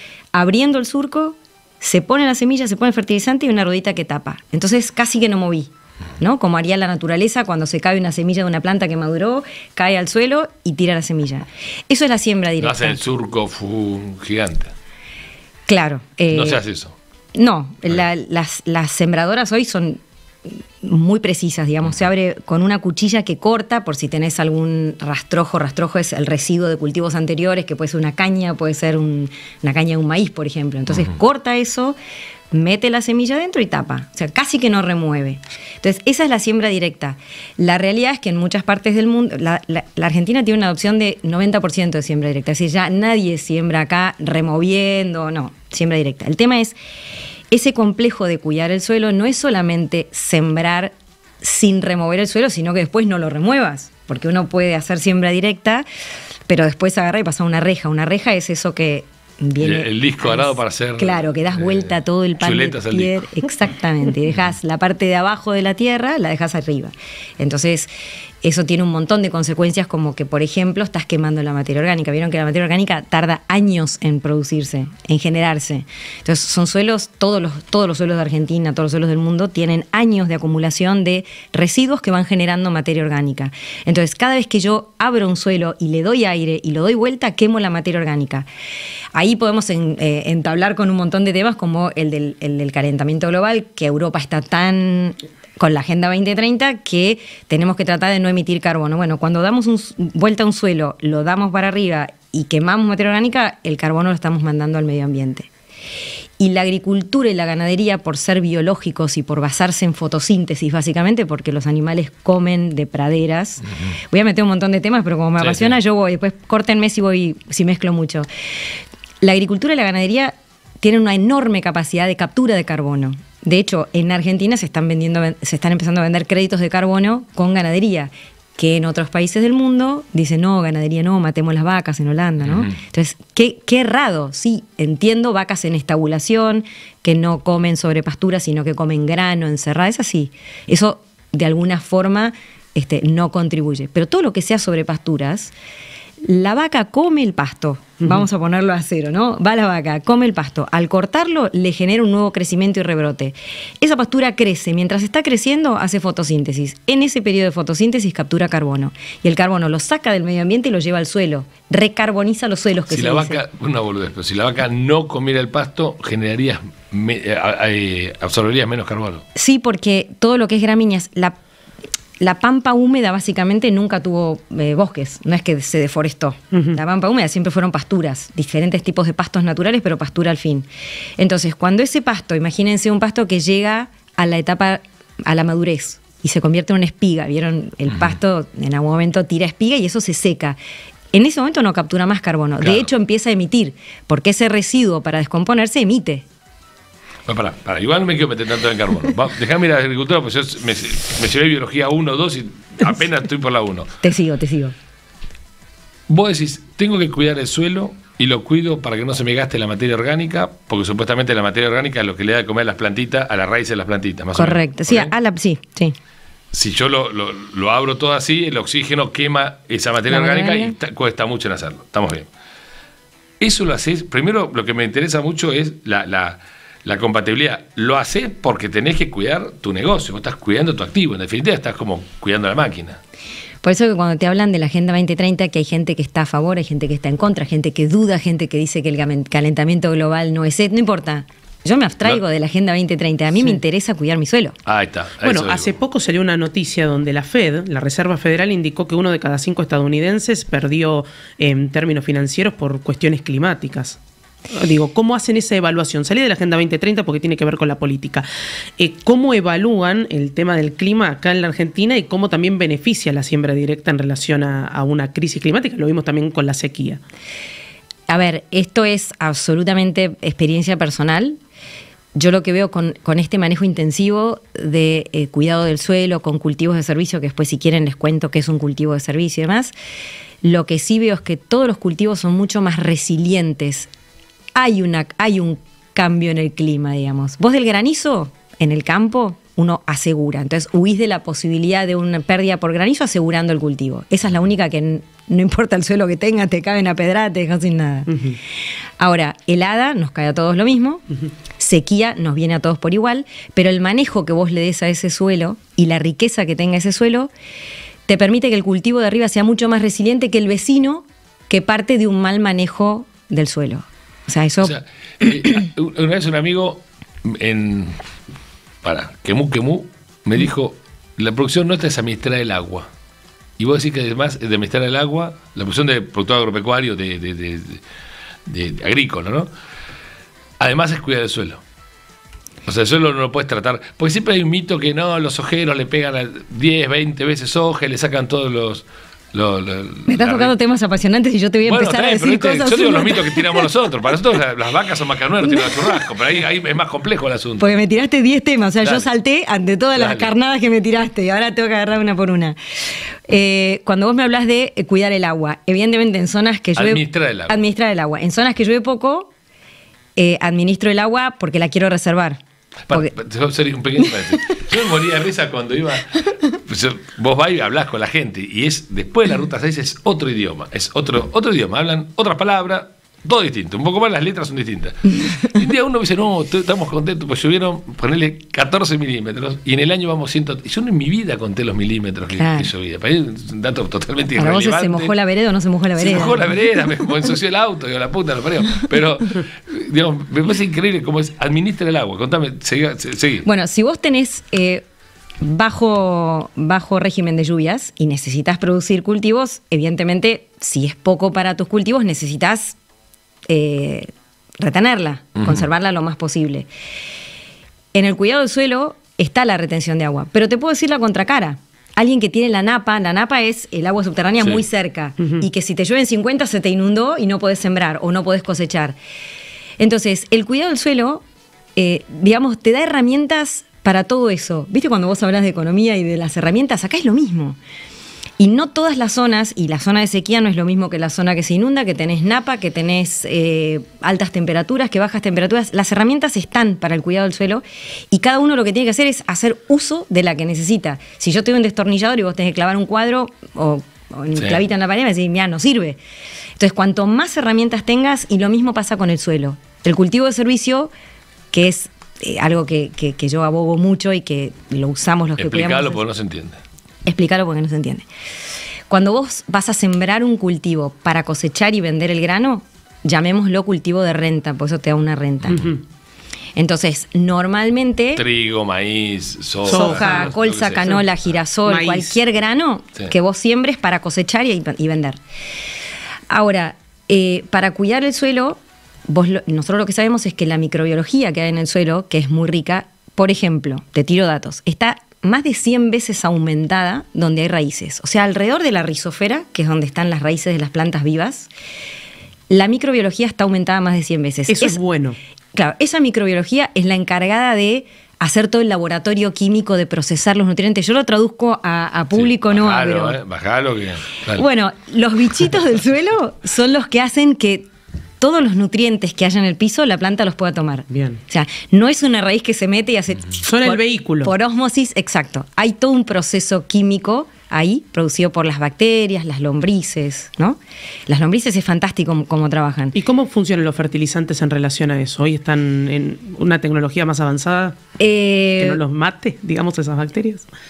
abriendo el surco, se pone la semilla, se pone el fertilizante y una rodita que tapa. Entonces casi que no moví. ¿no? Como haría la naturaleza cuando se cae una semilla de una planta que maduró, cae al suelo y tira la semilla. Eso es la siembra directa. No hace el surco gigante. Claro. no eh, se hace eso. No, las, las sembradoras hoy son muy precisas, digamos, se abre con una cuchilla que corta por si tenés algún rastrojo, rastrojo es el residuo de cultivos anteriores, que puede ser una caña, puede ser una caña de un maíz, por ejemplo. Entonces corta eso, mete la semilla dentro y tapa, o sea, casi que no remueve. Entonces, esa es la siembra directa. La realidad es que en muchas partes del mundo, la, Argentina tiene una adopción de 90% de siembra directa, es decir, ya nadie siembra acá removiendo, no, siembra directa. El tema es ese complejo de cuidar el suelo no es solamente sembrar sin remover el suelo, sino que después no lo remuevas, porque uno puede hacer siembra directa, pero después agarra y pasa una reja. Una reja es eso que viene... El, disco arado para hacer... Claro, que das vuelta a todo el pan de. Exactamente, y dejas la parte de abajo de la tierra, la dejas arriba. Entonces, eso tiene un montón de consecuencias como que, por ejemplo, estás quemando la materia orgánica. Vieron que la materia orgánica tarda años en producirse, en generarse. Entonces, son suelos, todos los, todos los suelos de Argentina, todos los suelos del mundo, tienen años de acumulación de residuos que van generando materia orgánica. Entonces, cada vez que yo abro un suelo y le doy aire y lo doy vuelta, quemo la materia orgánica. Ahí podemos eh, entablar con un montón de temas como el del, el del calentamiento global, que Europa está tan con la Agenda 2030 que tenemos que tratar de no emitir carbono. Bueno, cuando damos un, vuelta a un suelo, lo damos para arriba y quemamos materia orgánica, el carbono lo estamos mandando al medio ambiente. Y la agricultura y la ganadería, por ser biológicos y por basarse en fotosíntesis, básicamente, porque los animales comen de praderas. Voy a meter un montón de temas, pero como me apasiona, yo voy. Después córtenme si voy, si mezclo mucho. La agricultura y la ganadería tienen una enorme capacidad de captura de carbono. De hecho, en Argentina se están, vendiendo, se están empezando a vender créditos de carbono con ganadería, que en otros países del mundo dicen, no, ganadería no, matemos las vacas en Holanda, ¿no? Entonces, qué, qué errado, sí, entiendo vacas en estabulación, que no comen sobre pastura, sino que comen grano, encerrada, es así. Eso, de alguna forma, este, no contribuye. Pero todo lo que sea sobre pasturas, la vaca come el pasto, vamos a ponerlo a cero, ¿no? Va la vaca, come el pasto. Al cortarlo, le genera un nuevo crecimiento y rebrote. Esa pastura crece. Mientras está creciendo, hace fotosíntesis. En ese periodo de fotosíntesis captura carbono. Y el carbono lo saca del medio ambiente y lo lleva al suelo. Recarboniza los suelos que si la vaca, una boludez, pero si la vaca no comiera el pasto, generaría eh, eh, absorberías menos carbono. Sí, porque todo lo que es gramíneas, la la pampa húmeda básicamente nunca tuvo eh, bosques, no es que se deforestó. La pampa húmeda siempre fueron pasturas, diferentes tipos de pastos naturales, pero pastura al fin. Entonces, cuando ese pasto, imagínense un pasto que llega a la etapa, a la madurez y se convierte en una espiga, ¿vieron? El pasto en algún momento tira espiga y eso se seca. En ese momento no captura más carbono. De hecho, empieza a emitir, porque ese residuo para descomponerse emite. Bueno, para, para, igual no me quiero meter tanto en carbono. déjame ir a la agricultura, pues yo me, me llevé biología 1, 2 y apenas estoy por la 1. Te sigo, te sigo. vos decís, tengo que cuidar el suelo y lo cuido para que no se me gaste la materia orgánica, porque supuestamente la materia orgánica es lo que le da de comer a las plantitas, a la raíz de las plantitas, más Correcto, o menos. sí, a la, sí, sí. Si yo lo, lo, lo, abro todo así, el oxígeno quema esa materia La orgánica y ta- cuesta mucho en hacerlo. Estamos bien. Eso lo haces, primero lo que me interesa mucho es la, la- la compatibilidad. Lo haces porque tenés que cuidar tu negocio, vos estás cuidando tu activo, en definitiva estás como cuidando la máquina. Por eso que cuando te hablan de la Agenda 2030, que hay gente que está a favor, hay gente que está en contra, gente que duda, gente que dice que el calentamiento global no es... No importa. Yo me abstraigo No. de la Agenda 2030. A mí me interesa cuidar mi suelo. Ahí está. Bueno, hace digo. poco salió una noticia donde la Fed, la Reserva Federal, indicó que uno de cada cinco estadounidenses perdió en términos financieros por cuestiones climáticas. Digo, ¿cómo hacen esa evaluación? Salí de la Agenda 2030 porque tiene que ver con la política. Eh, ¿Cómo evalúan el tema del clima acá en la Argentina y cómo también beneficia la siembra directa en relación a, una crisis climática? Lo vimos también con la sequía. A ver, esto es absolutamente experiencia personal. Yo lo que veo con, con este manejo intensivo de eh, cuidado del suelo, con cultivos de servicio, que después si quieren les cuento qué es un cultivo de servicio y demás, lo que sí veo es que todos los cultivos son mucho más resilientes. Hay, una, hay un cambio en el clima, digamos. Vos del granizo en el campo, uno asegura. Entonces huís de la posibilidad de una pérdida por granizo asegurando el cultivo. Esa es la única que no importa el suelo que tengas, te caben a pedrada, te dejan sin nada. Ahora, helada nos cae a todos lo mismo, sequía nos viene a todos por igual, pero el manejo que vos le des a ese suelo y la riqueza que tenga ese suelo te permite que el cultivo de arriba sea mucho más resiliente que el vecino que parte de un mal manejo del suelo. O sea, eso... Sea, eh, una vez un amigo en. Para, Quemú Quemú, me dijo: la producción nuestra es administrar el agua. Y vos decís que además de administrar el agua, la producción de producto agropecuario, de, de, agrícola, ¿no? Además es cuidar el suelo. O sea, el suelo no lo puedes tratar. Porque siempre hay un mito que no, los ojeros le pegan a 10, 20 veces soja y le sacan todos los. Me estás tocando temas apasionantes y yo te voy a bueno, empezar a decir pero cosas. yo digo los mitos que tiramos nosotros. Para nosotros la- las vacas son más carnueras, tiran churrasco, pero ahí, ahí es más complejo el asunto. Porque me tiraste 10 temas, o sea, Dale. yo salté ante todas las carnadas que me tiraste y ahora tengo que agarrar una por una. Eh, cuando vos me hablas de eh, cuidar el agua, evidentemente en zonas que llueve... Administrar el agua. Administrar el agua. En zonas que llueve poco, eh, administro el agua porque la quiero reservar. Un pequeño. Yo me moría de risa cuando iba. pues, vos vas y hablas con la gente. Y es después de la ruta 6 es otro idioma. Es otro, otro idioma. Hablan otras palabras, todo distinto. Un poco más las letras son distintas. Un día uno me dice, no, estamos contentos, pues llovieron, ponerle 14 milímetros. Y en el año vamos 100. Y yo en mi vida conté los milímetros Claro. que llovía. Para mí es un dato totalmente Para vos irrelevante. se mojó la vereda o no se mojó la Se vereda. mojó la vereda, me ensució el auto, digo, la puta, lo parió. Pero, digamos, me parece increíble cómo es administra el agua. Contame, seguí. seguí. Bueno, si vos tenés eh, bajo, bajo régimen de lluvias y necesitas producir cultivos, evidentemente, si es poco para tus cultivos, necesitas eh, retenerla, conservarla lo más posible. En el cuidado del suelo está la retención de agua, pero te puedo decir la contracara. Alguien que tiene la napa, la napa es el agua subterránea Sí. muy cerca y que si te llueven 50 se te inundó y no podés sembrar o no podés cosechar. Entonces, el cuidado del suelo, eh, digamos, te da herramientas para todo eso. ¿Viste cuando vos hablas de economía y de las herramientas? Acá es lo mismo. Y no todas las zonas, y la zona de sequía no es lo mismo que la zona que se inunda, que tenés napa, que tenés eh, altas temperaturas, que bajas temperaturas. Las herramientas están para el cuidado del suelo y cada uno lo que tiene que hacer es hacer uso de la que necesita. Si yo tengo un destornillador y vos tenés que clavar un cuadro o, o un Sí. clavito en la pared, me decís, mira, no sirve. Entonces, cuanto más herramientas tengas, y lo mismo pasa con el suelo. El cultivo de servicio, que es eh, algo que, que- que yo abogo mucho y que lo usamos los que cuidamos. Porque no se entiende. Explícalo porque no se entiende. Cuando vos vas a sembrar un cultivo para cosechar y vender el grano, llamémoslo cultivo de renta, por eso te da una renta. Entonces, normalmente Trigo, maíz, soja. soja, colza, canola, girasol, Maíz. cualquier grano Sí. que vos siembres para cosechar y, y vender. Ahora, eh, para cuidar el suelo, vos lo- nosotros lo que sabemos es que la microbiología que hay en el suelo, que es muy rica, por ejemplo, te tiro datos, está más de 100 veces aumentada donde hay raíces. O sea, alrededor de la rizósfera, que es donde están las raíces de las plantas vivas, la microbiología está aumentada más de 100 veces. Eso es bueno. Claro, esa microbiología es la encargada de hacer todo el laboratorio químico de procesar los nutrientes. Yo lo traduzco a, público sí, no bajalo, eh, bajalo que, Bueno, los bichitos del suelo son los que hacen que todos los nutrientes que haya en el piso la planta los pueda tomar. Bien. O sea, no es una raíz que se mete y hace... Son el vehículo. Por osmosis, exacto. Hay todo un proceso químico ahí, producido por las bacterias, las lombrices, ¿no? Las lombrices es fantástico cómo trabajan. ¿Y cómo funcionan los fertilizantes en relación a eso? ¿Hoy están en una tecnología más avanzada Eh, que no los mate, digamos, esas bacterias?